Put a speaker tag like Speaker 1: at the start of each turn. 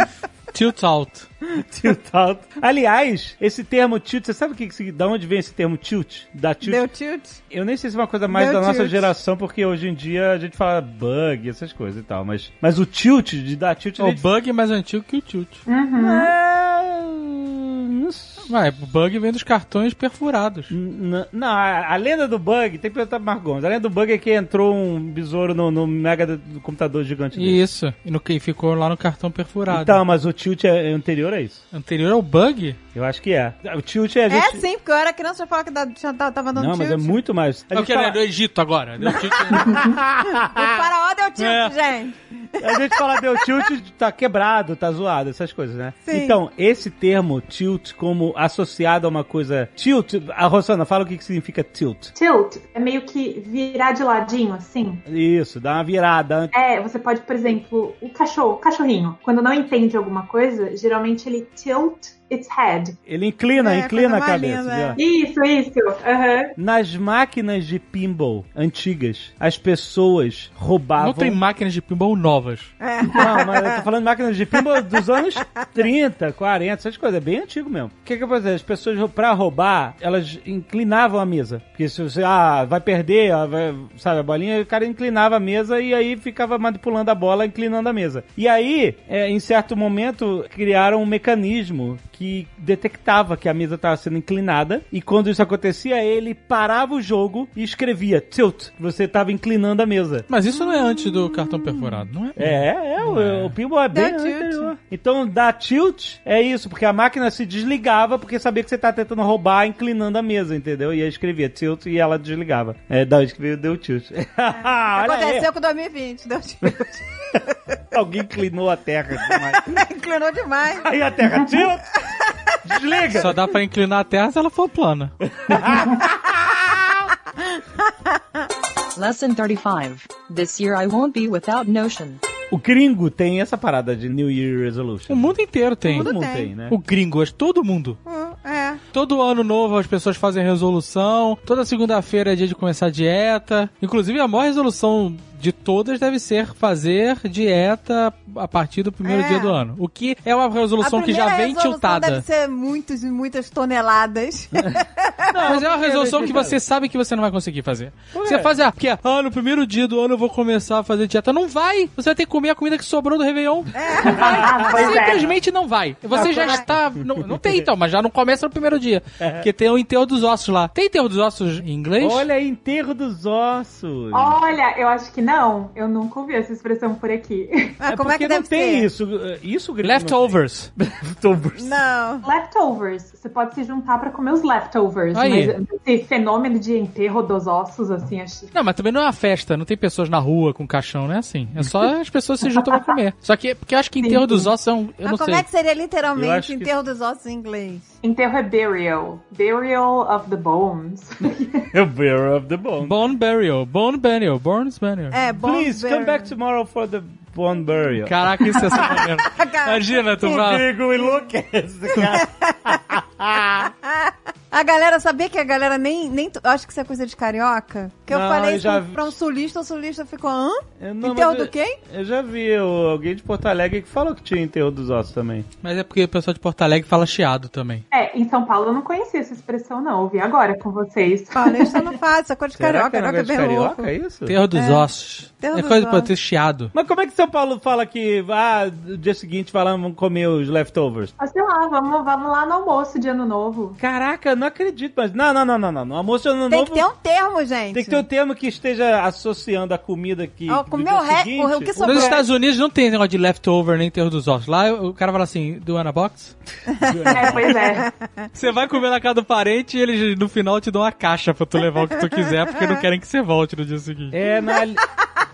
Speaker 1: Tilt out.
Speaker 2: Tilt out. Aliás, esse termo tilt, você sabe que, que- da onde vem esse termo tilt? Da tilt?
Speaker 3: Deu tilt?
Speaker 2: Eu nem sei se é uma coisa mais
Speaker 3: Deu
Speaker 2: da nossa
Speaker 3: tilt.
Speaker 2: geração, porque hoje em dia a gente fala bug, essas coisas e tal, mas, mas o tilt,
Speaker 3: Oh,
Speaker 2: de dar tilt, a
Speaker 1: O
Speaker 2: gente-
Speaker 3: Uhum.
Speaker 1: bug é mais antigo que o tilt.
Speaker 2: É, não
Speaker 1: Ué, o bug vem dos cartões perfurados.
Speaker 2: N- Não, a, a lenda do bug, tem que perguntar pro Marco Gomes. A lenda do bug é que entrou um besouro no, no mega do, do computador gigante dele.
Speaker 1: Isso. E no que ficou lá no cartão perfurado.
Speaker 2: Então, mas o tilt é é anterior a isso.
Speaker 1: Anterior ao bug?
Speaker 2: Eu acho que é. O tilt é a gente.
Speaker 3: É sim, porque eu era criança e falava que da- tinha- tava dando
Speaker 2: Não,
Speaker 3: tilt.
Speaker 2: mas é muito mais. A
Speaker 1: É o
Speaker 2: gente,
Speaker 1: que era do
Speaker 2: fala,
Speaker 1: Egito agora. né? O tilt-
Speaker 3: O faraó deu tilt,
Speaker 2: Ah.
Speaker 1: É.
Speaker 3: gente.
Speaker 2: a gente fala deu tilt, tá quebrado, tá zoado, essas coisas, né?
Speaker 3: Sim.
Speaker 2: Então, esse termo tilt como associado a uma coisa. Tilt, a Rosana, fala o que, que significa tilt.
Speaker 4: Tilt é meio que virar de ladinho, assim.
Speaker 2: Isso, dá uma virada.
Speaker 4: É, você pode, por exemplo, o cachorro, o cachorrinho, quando não entende alguma coisa, geralmente ele tilt its head.
Speaker 2: Ele inclina,
Speaker 3: É,
Speaker 2: inclina
Speaker 3: coisa
Speaker 2: a
Speaker 3: mais
Speaker 2: cabeça.
Speaker 3: linda,
Speaker 2: viu?
Speaker 3: é.
Speaker 4: Isso, isso. Aham.
Speaker 2: Nas máquinas de pinball antigas, as pessoas roubavam.
Speaker 1: Não tem máquinas de pinball novas.
Speaker 2: Não, mas eu tô falando de máquinas de pinball dos anos 30, 40, essas coisas. É bem antigo mesmo. O que que eu fazer? As pessoas, rou- pra roubar, elas inclinavam a mesa. Porque se você, ah, vai perder, ah, vai- sabe, a bolinha, o cara inclinava a mesa e aí ficava manipulando a bola, inclinando a mesa. E aí, é, em certo momento, criaram um mecanismo que detectava que a mesa estava sendo inclinada e quando isso acontecia, ele parava o jogo e escrevia tilt, que você estava inclinando a mesa.
Speaker 1: Mas isso não é antes do cartão perfurado, não é?
Speaker 2: É, é, o, o pinball é bem
Speaker 3: tilt.
Speaker 2: anterior. Então, dar tilt é isso, porque a máquina se desligava porque sabia que você tá tentando roubar inclinando a mesa, entendeu? E aí escrevia tilt e ela desligava. É, daí escreveu, deu tilt. Olha aí,
Speaker 3: Aconteceu com 2020, deu tilt.
Speaker 2: alguém inclinou a terra demais.
Speaker 3: Inclinou demais.
Speaker 2: aí a terra, tilt! Desliga!
Speaker 1: Só dá pra inclinar a terra se ela for plana.
Speaker 5: Lesson 35. This year I won't be without Notion.
Speaker 2: O gringo tem essa parada de New Year Resolution.
Speaker 1: O mundo inteiro tem.
Speaker 2: Todo mundo
Speaker 3: tem.
Speaker 2: tem, né?
Speaker 1: O gringo, acho que todo mundo.
Speaker 3: Hum, É.
Speaker 1: Todo ano novo as pessoas fazem resolução. Toda segunda-feira é dia de começar a dieta. Inclusive, a maior resolução de todas deve ser fazer dieta a partir do primeiro
Speaker 3: É.
Speaker 1: dia do ano. O que é uma resolução
Speaker 3: a
Speaker 1: que já
Speaker 3: primeira
Speaker 1: vem
Speaker 3: resolução
Speaker 1: tiltada.
Speaker 3: Deve ser muitos e muitas toneladas.
Speaker 1: Não, mas é uma resolução
Speaker 2: dia
Speaker 1: que
Speaker 2: do ano.
Speaker 1: você sabe que você não vai conseguir fazer.
Speaker 2: Por
Speaker 1: Você
Speaker 2: quê?
Speaker 1: faz, ah, porque, ah, no primeiro dia do ano eu vou começar a fazer dieta. Não vai! Você vai ter que comer a comida que sobrou do Réveillon. Não vai!
Speaker 4: pois é.
Speaker 1: Simplesmente não vai. Você já
Speaker 3: pois é.
Speaker 1: está... Não, não tem, então, mas já não começa no primeiro dia. Porque tem o enterro dos ossos lá. Tem enterro dos ossos em inglês?
Speaker 2: Olha aí, enterro dos ossos.
Speaker 4: Olha, eu acho que não. Eu nunca ouvi essa expressão por aqui.
Speaker 3: Mas como é
Speaker 2: porque
Speaker 3: que
Speaker 2: não
Speaker 3: deve
Speaker 2: tem
Speaker 3: ser?
Speaker 2: isso. Isso o gringo não tem.
Speaker 1: Leftovers.
Speaker 2: Leftovers.
Speaker 3: Não.
Speaker 4: Leftovers. Você pode se juntar pra comer os leftovers.
Speaker 1: Aí.
Speaker 4: Mas esse fenômeno de enterro dos ossos, assim, acho.
Speaker 1: Não, mas também não é uma festa, não tem pessoas na rua com caixão, não é assim. É só as pessoas se juntam pra comer. Só que, porque eu acho que enterro dos ossos é um. Eu não
Speaker 3: Mas como
Speaker 1: sei.
Speaker 3: é que seria
Speaker 2: Eu
Speaker 3: literalmente
Speaker 2: acho que-
Speaker 3: enterro dos ossos em inglês?
Speaker 4: Enterro é burial. Burial of the bones.
Speaker 2: É o Bearer of the Bone.
Speaker 1: Bone burial, bone burial, bones burial.
Speaker 3: É, bom.
Speaker 2: Please come back tomorrow for the bone burial.
Speaker 1: Caraca, isso é sacanagem. Imagina, tu
Speaker 2: O
Speaker 1: vai.
Speaker 2: gringo enlouquece, cara.
Speaker 3: A galera, sabia que a galera nem. nem tu- acho que isso é coisa de carioca? Que eu
Speaker 2: Não,
Speaker 3: falei
Speaker 2: eu
Speaker 3: isso
Speaker 2: já vi.
Speaker 3: pra um sulista, o sulista ficou. hã?
Speaker 2: Eu não,
Speaker 3: enterro
Speaker 2: mas eu-
Speaker 3: é do quem?
Speaker 2: Eu já vi o- alguém de Porto Alegre que falou que tinha enterro dos ossos também.
Speaker 1: Mas é porque o pessoal de Porto Alegre fala chiado também.
Speaker 4: é, em São Paulo eu não conhecia essa expressão, não. Ouvi agora com vocês.
Speaker 3: Paulista não faz, isso é coisa de
Speaker 2: Será
Speaker 3: carioca,
Speaker 2: que é
Speaker 3: carioca é
Speaker 2: negócio de
Speaker 3: bem louco.
Speaker 2: carioca, é isso?
Speaker 1: Terra dos ossos.
Speaker 3: Terra
Speaker 1: é
Speaker 3: dos
Speaker 1: coisa pra
Speaker 3: ossos.
Speaker 1: ter chiado.
Speaker 2: Mas como é que São Paulo fala que, ah, no dia seguinte vai lá, vamos comer os leftovers?
Speaker 4: Mas sei lá, vamos, vamos lá no almoço de ano novo.
Speaker 2: Caraca, não acredito, mas não, não, não, não, não. No almoço no
Speaker 3: Tem
Speaker 2: novo...
Speaker 3: que ter um termo, gente.
Speaker 2: Tem que ter um termo que esteja associando a comida que.
Speaker 3: Ó,
Speaker 2: do
Speaker 3: comer
Speaker 2: dia
Speaker 3: o re-
Speaker 2: seguinte.
Speaker 3: o- o que sobrou.
Speaker 1: Nos Estados Unidos não tem negócio de leftover nem terra dos ossos. Lá o cara fala assim, do Ana Box?
Speaker 4: É, pois é.
Speaker 1: Você vai comer na casa do parente e eles no final te dão uma caixa pra tu levar o que tu quiser, porque não querem que você volte no dia seguinte.
Speaker 2: É, na,